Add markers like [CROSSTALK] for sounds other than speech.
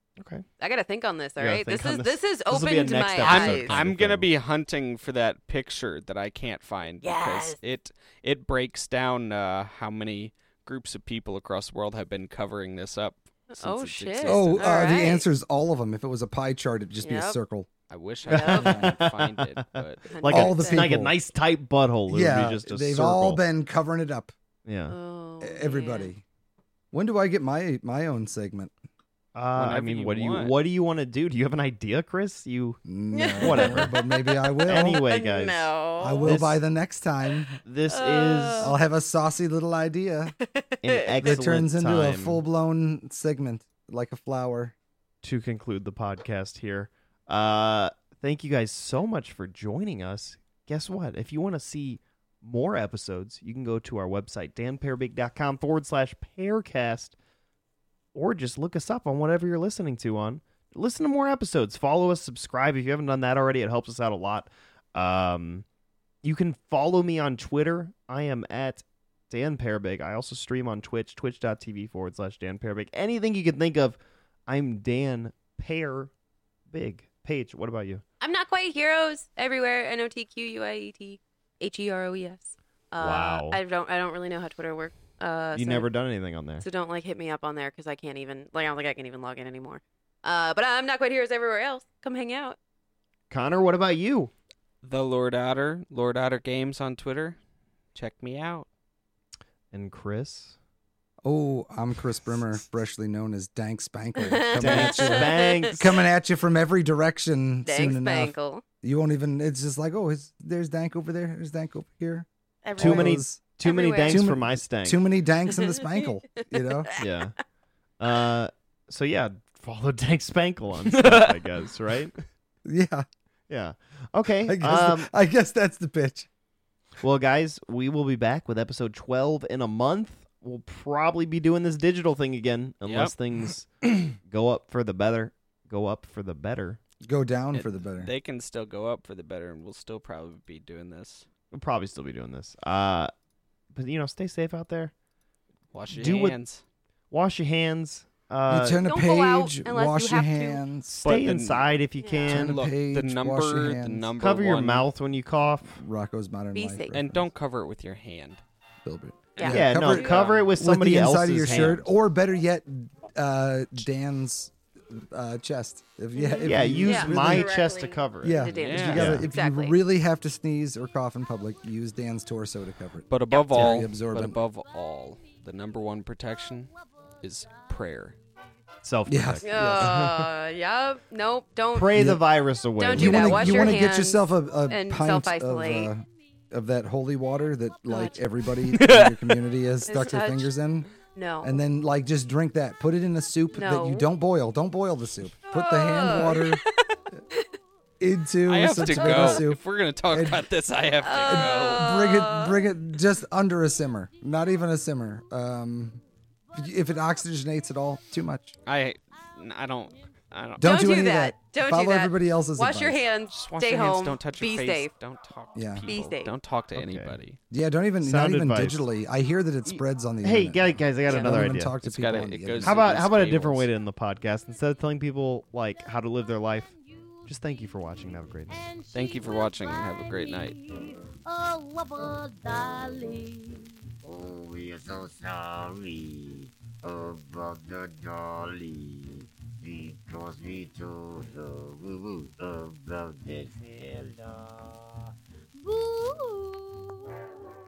Okay. I gotta think on this. All You gotta right, think this on is this. this has This'll be a opened next my episode eyes. kind I'm of gonna thing. be hunting for that picture that I can't find Yes. because it it breaks down uh, how many groups of people across the world have been covering this up. Since Oh, its shit. existence. Oh, uh, Alright. the answer is all of them. If it was a pie chart, it'd just be a Yep. circle. I wish I Yep. could I could find it, but [LAUGHS] Like All a, the like a people. nice tight butthole. It would be yeah, just a they've circle. all been covering it up. e, Yeah. Oh, man. Everybody. When do I get my my own [LAUGHS] segment? Uh, I Whenever mean, you what do you want. what do you want to do? Do you have an idea, Chris? You No, Whatever. but maybe I will. anyway, guys. No. I [LAUGHS] will This- by the next time. This Uh, I'll have a saucy little idea is an excellent that turns into a time full blown segment, like a flower. to conclude the podcast here. Uh, thank you guys so much for joining us. Guess what? If you want to see more episodes, you can go to our website, danpairbig.com forward slash paircast, or just look us up on whatever you're listening to on. Listen to more episodes. Follow us, subscribe. If you haven't done that already, it helps us out a lot. Um, you can follow me on Twitter. I am at Dan Parabig. I also stream on Twitch, twitch.tv forward slash Dan Parabig. Anything you can think of, I'm Dan Pear Big. Paige, what about you? I'm not quite heroes everywhere. N O T Q U I E T. H E R O E S. Uh, Wow. I don't I don't really know how Twitter works. Uh, you so- never done anything on there. So don't like hit me up on there because I can't even like I don't think I can even log in anymore. Uh, but I'm not quite here as everywhere else. Come hang out. Connor, what about you? The Lord Otter, Lord Otter Games on Twitter. Check me out. And Chris? Oh, I'm Chris Brimmer, freshly known as Dank [LAUGHS] Spankle. Coming Dank at you, Spanks. coming at you from every direction Thanks, soon enough. Bankle. You won't even. It's just like, oh, his, there's Dank over there. There's Dank over here. Too All Everywhere. many- those- Too many Everywhere. danks Too ma- for my stank. Too many Danks [LAUGHS] in the Spankle. You know. [LAUGHS] yeah. Uh, so yeah, follow Dank Spankle on stuff, I guess, right? Yeah. Yeah. Okay. I guess. Um, I guess that's the pitch. well, guys, we will be back with episode 12 in a month. We'll probably be doing this digital thing again unless Yep. things go up for the better. Go up for the better. Go down It- for the better. They can still go up for the better, and we'll still probably be doing this. We'll probably still be doing this. Uh, but, you know, stay safe out there. Wash your Do what- hands. Wash your hands. you Uh, turn a Don't go out page. unless you Wash your have to. hands. stay But the- inside if you Yeah. can. Turn Look, the page, wash your number, the hands. number Cover your one- mouth when you cough. Rocco's modern Be life. safe. and don't cover it with your hand. Filbert. Yeah. Yeah, cover no, it cover it with somebody with the inside else's of your hand. shirt, or better yet, uh, Dan's uh, chest. If, yeah, if yeah, you use Yeah. my Directly. chest to cover it. Yeah, To do. if Yeah. you gotta- if Exactly. you really have to sneeze or cough in public, use Dan's torso to cover it. But above Very all, but absorbent. above all, the number one protection is prayer. Self Yes. protect. Uh, yep. Nope. Don't. Pray the Yep. virus away. Don't do you that. wanna- Wash you your wanna hands get yourself a, a and pint of, self-isolate. Oh, uh, of that holy water that like [LAUGHS] everybody in your community has stuck their such- fingers in, No. and then like just drink that. Put it in a soup that No. you don't boil. Don't boil the soup. Put the hand water [LAUGHS] into I have some to tomato go. soup. If we're gonna talk And- about this, I have to go. Uh, bring it bring it just under a simmer not even a simmer um if it oxygenates at all too much I, I don't, I don't. don't, Don't do any of that. Don't do follow that. everybody else's Wash your advice. hands. Just wash stay your home. hands. Don't touch Be your face. safe. Don't talk to Yeah. Be people. safe. Don't talk to Okay. anybody. yeah don't even Sound not even advice. digitally i hear that it spreads on the Hey internet. guys, guys, I got Yeah. another Don't even idea. talk to It's people gotta- on it the goes- how internet. about these how about a different cables. way to end the podcast? Instead of telling people like how to live their life, just thank you for watching. and Have a great night. Thank you for watching and have a great night. Oh, Wubba Dolly. Oh, we are so sorry about the dolly. She calls me to the woo woo about this hello.